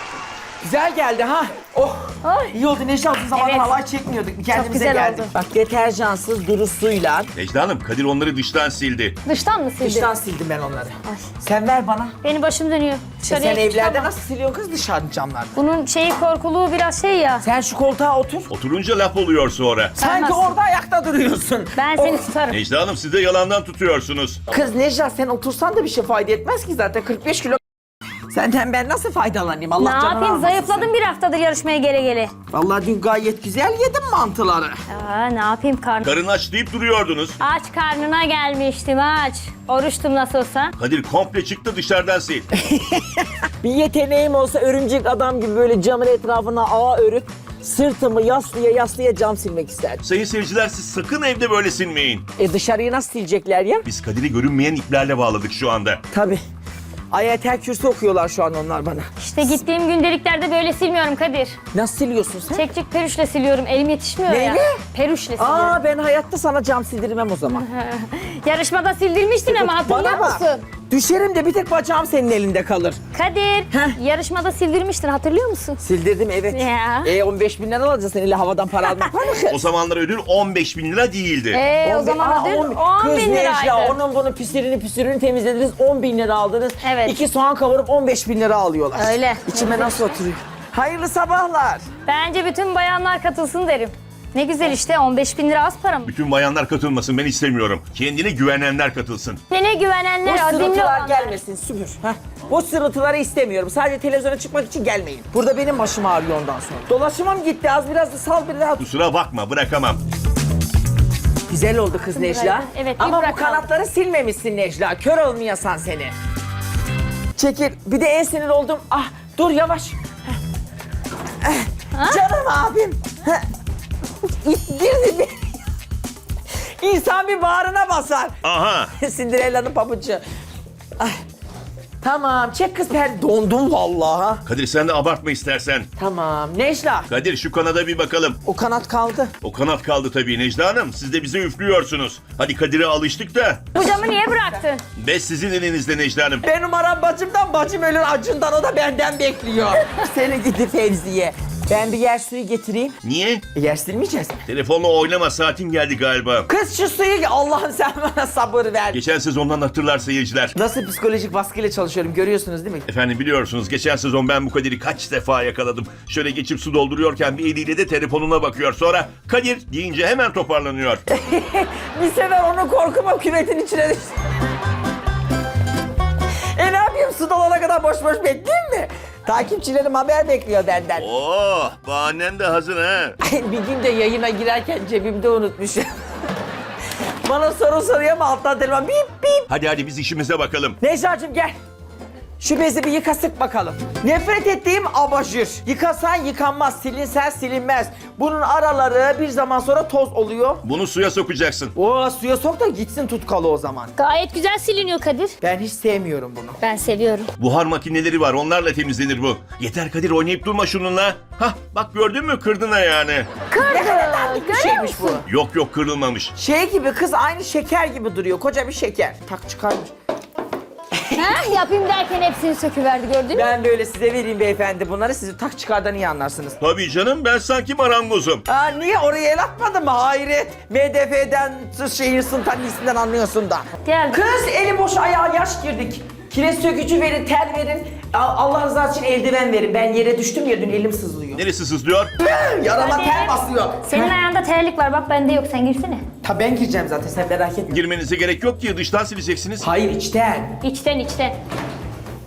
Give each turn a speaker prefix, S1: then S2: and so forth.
S1: Güzel geldi ha. Oh.
S2: Ay.
S1: İyi oldu Neşe uzun zamandır
S2: Evet.
S1: halay çekmiyorduk. Bir kendimize
S2: güzel
S1: geldik.
S2: oldu.
S1: Bak deterjansız duru suyla
S3: Necla Hanım Kadir onları dıştan sildi.
S2: Dıştan mı sildin?
S1: dıştan sildim ben onları. Sen ver bana.
S2: Benim başım dönüyor. Dışarıya
S1: sen evlerde
S2: çıkamam.
S1: nasıl siliyorsun kız dışarı camlarda?
S2: Bunun şeyi korkuluğu biraz şey ya.
S1: Sen şu koltuğa otur.
S3: Oturunca laf oluyor sonra.
S1: Sanki
S2: nasıl?
S1: orada ayakta duruyorsun.
S2: Ben seni tutarım.
S3: Necla Hanım siz de yalandan tutuyorsunuz.
S1: Kız Necla sen otursan da bir şey fayda etmez ki zaten 45 kilo. Senden ben nasıl faydalanayım Allah
S2: Ne
S1: canını
S2: yapayım
S1: almasın
S2: zayıfladım bir haftadır yarışmaya gele gele.
S1: Vallahi dün gayet güzel yedim mantıları.
S2: Aa ne yapayım karnım.
S3: Karın aç deyip duruyordunuz.
S2: Aç karnına gelmiştim aç. Oruçtum nasıl olsa.
S3: Kadir komple çıktı dışarıdan sil.
S1: Bir yeteneğim olsa örümcek adam gibi böyle camın etrafına ağ örüp sırtımı yaslaya yaslaya cam silmek isterdim.
S3: Sayın seyirciler siz sakın evde böyle silmeyin.
S1: E dışarıyı nasıl silecekler ya?
S3: Biz Kadir'i görünmeyen iplerle bağladık şu anda.
S1: Tabii. Ayetel kürsü okuyorlar şu an onlar bana.
S2: İşte gittiğim gündeliklerde böyle silmiyorum Kadir.
S1: Nasıl siliyorsun sen?
S2: Çekçik peruşla siliyorum. Elim yetişmiyor ya.
S1: Neyle?
S2: Peruşla siliyorum.
S1: Aa ben hayatta sana cam sildirmem o zaman.
S2: Yarışmada sildirmiştin ama hatırlıyor
S1: Bana bak.
S2: musun?
S1: Düşerim de bir tek bacağım senin elinde kalır.
S2: Kadir,
S1: Heh.
S2: yarışmada sildirmiştin hatırlıyor musun?
S1: Sildirdim evet.
S2: Ya.
S1: E 15 bin lira alacağız seninle havadan para almak var mı kız?
S3: O zamanlar ödül 15 bin lira değildi.
S2: Ee, o
S1: 15
S2: zaman
S1: Aa,
S2: ödül 10
S1: Kız
S2: bin
S1: Necla
S2: liraydı.
S1: onun bunun pisirini pisirini temizlediniz 10 bin lira aldınız.
S2: Evet.
S1: İki soğan kavurup 15 bin lira alıyorlar.
S2: Öyle.
S1: İçime nasıl oturuyor? Hayırlı sabahlar.
S2: Bence bütün bayanlar katılsın derim. Ne güzel işte 15 bin lira az para mı?
S3: Bütün bayanlar katılmasın ben istemiyorum. Kendine güvenenler katılsın.
S1: Bu
S2: güvenenler, azimli
S1: sırıtılar
S2: olanlar.
S1: gelmesin süpür. Heh. Bu sırıtıları istemiyorum. Sadece televizyona çıkmak için gelmeyin. Burada benim başım ağrıyor ondan sonra. Dolaşımım gitti az biraz da sal bir daha.
S3: Kusura bakma bırakamam.
S1: Güzel oldu kız Necla.
S2: Evet, bir
S1: Ama bu
S2: bırakalım.
S1: kanatları silmemişsin Necla. Kör olmayasan seni. Çekil. Bir de en sinir oldum. Ah dur yavaş. Heh. Eh, Canım abim. Heh. İttirdi beni. İnsan bir bağrına basar.
S3: Aha.
S1: Cinderella'nın pabucu. Ay. Tamam çek kız ben dondum vallahi.
S3: Kadir sen de abartma istersen.
S1: Tamam Necla.
S3: Kadir şu kanada bir bakalım.
S1: O kanat kaldı.
S3: O kanat kaldı tabii Necla Hanım. Siz de bize üflüyorsunuz. Hadi Kadir'e alıştık da.
S2: Bu camı niye bıraktın?
S3: Beş sizin elinizde Necla Hanım.
S1: Ben umarım bacımdan bacım ölür acından o da benden bekliyor. Seni gidi Fevziye. Ben bir yer suyu getireyim.
S3: Niye?
S1: E, yer silmeyeceğiz.
S3: Telefonla oynama saatin geldi galiba.
S1: Kız şu suyu Allah'ım sen bana sabır ver.
S3: Geçen sezondan hatırlar seyirciler.
S1: Nasıl psikolojik baskıyla çalışıyorum görüyorsunuz değil mi?
S3: Efendim biliyorsunuz geçen sezon ben bu Kadir'i kaç defa yakaladım. Şöyle geçip su dolduruyorken bir eliyle de telefonuna bakıyor. Sonra Kadir deyince hemen toparlanıyor.
S1: Bir sefer onu korkuma küvetin içine düştü. e ne yapayım su dolana kadar boş boş bekleyeyim mi? Takipçilerim haber bekliyor benden.
S3: Oh bahanen de hazır ha.
S1: bir gün de yayına girerken cebimde unutmuşum. Bana soru soruyor ama alttan telefon bip bip.
S3: Hadi hadi biz işimize bakalım.
S1: Necla'cığım gel. Şu bezi bir yıkasık bakalım. Nefret ettiğim abajur. Yıkasan yıkanmaz, silinsen silinmez. Bunun araları bir zaman sonra toz oluyor.
S3: Bunu suya sokacaksın.
S1: O suya sok da gitsin tutkalı o zaman.
S2: Gayet güzel siliniyor Kadir.
S1: Ben hiç sevmiyorum bunu.
S2: Ben seviyorum.
S3: Buhar makineleri var onlarla temizlenir bu. Yeter Kadir oynayıp durma şununla. Hah bak gördün mü kırdın ayağını.
S1: Ne kadar dandik bir
S2: görüyor
S1: şeymiş bu.
S3: Yok yok kırılmamış.
S1: Şey gibi kız aynı şeker gibi duruyor. Koca bir şeker. Tak çıkarmış.
S2: Ha, yapayım derken hepsini söküverdi gördün mü?
S1: Ben böyle size vereyim beyefendi bunları. Sizi tak çıkardan iyi anlarsınız.
S3: Tabii canım ben sanki marangozum.
S1: Aa, niye oraya el atmadın mı? Hayret. MDF'den, şehir sultanisinden anlıyorsun da.
S2: Gel.
S1: Kız eli boş ayağa yaş girdik. Kireç sökücü verin, tel verin. A- Allah rızası için eldiven verin. Ben yere düştüm ya dün elim sızlıyor.
S3: Neresi sızlıyor?
S1: Yarama tel basıyor.
S2: Senin ayağında terlik var bak bende yok sen girsene.
S1: Ta ben gireceğim zaten sen merak etme.
S3: Girmenize gerek yok ki dıştan sileceksiniz.
S1: Hayır içten.
S2: İçten içten.